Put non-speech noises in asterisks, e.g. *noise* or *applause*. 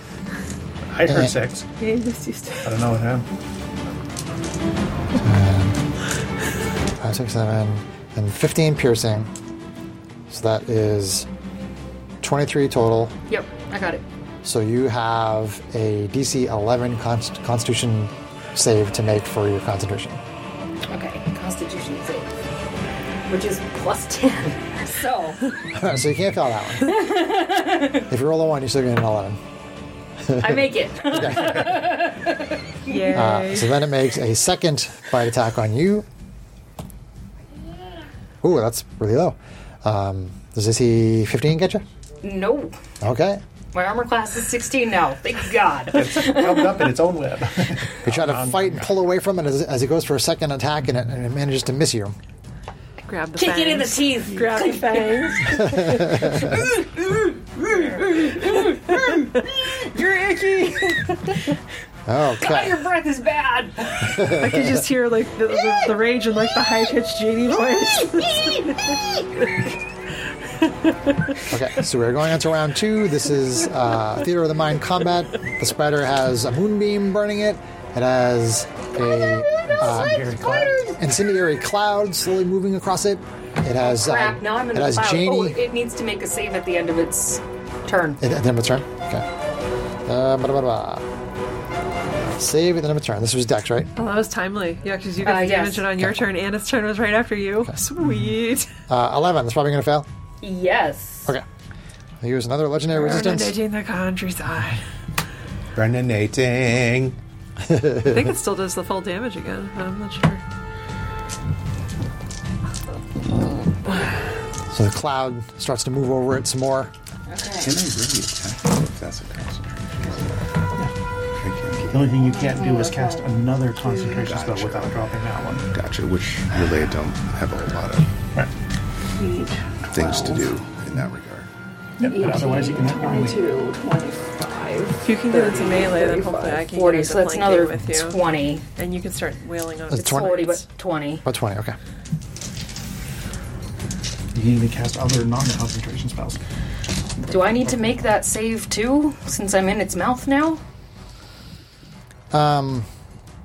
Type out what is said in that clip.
I heard six. Yeah, you just used I to- don't know what happened. Five, six, seven, and 15 piercing. So that is 23 total. Yep, I got it. So you have a DC 11 const- Constitution save to make for your concentration. *laughs* Okay. Constitution save, which is plus ten. So so you can't fail that one. if you roll a one, you're still getting an 11. I make it. Yay. Uh, so then it makes a second bite attack on you. Ooh, that's really low. Um, does AC 15 get you? no, Okay. my armor class is sixteen now. Thank God. It's held up in its own *laughs* web. You try to fight and pull away from it as, as it goes for a second attack, and it, and it manages to miss you. Grab the *laughs* Kick it in the fangs. teeth. Grab the fangs. You're icky. God, Okay. your breath is bad. I could just hear like the, the, the rage and like the high *laughs* pitched Genie voice. Okay, so we're going on to round two. This is uh, Theater of the Mind combat. The spider has a moonbeam burning it. It has a uh, incendiary cloud slowly moving across it. It has uh, Crap. Now I'm in it the has cloud. Janie. Oh, it needs to make a save at the end of its turn. At the end of its turn? Okay. Uh, blah, blah, blah. Save at the end of its turn. This was Dex, right? Well, that was timely. Yeah, because you Uh, got the yes. damage it on your turn, and its turn was right after you. Sweet. Uh, 11. That's probably going to fail. Yes. Okay. I use another legendary resistance. Dominating the countryside. Renenating. I think it still does the full damage again, but I'm not sure. So the cloud starts to move over it some more. Can I really attack if that's a concentration? The Thank you. only thing you can't do is cast another concentration spell without dropping that one. Gotcha, which really I don't have a whole lot of things to do in that regard. Yep, but otherwise you can only 22, 25. If you can get into melee, then hopefully I can 40, get into so that's flanking another with you. 20. And you can start wailing on It's it. 20. 40, but 20. About 20, okay. you can even cast other non-concentration spells. Do I need to make that save too, since I'm in its mouth now? No,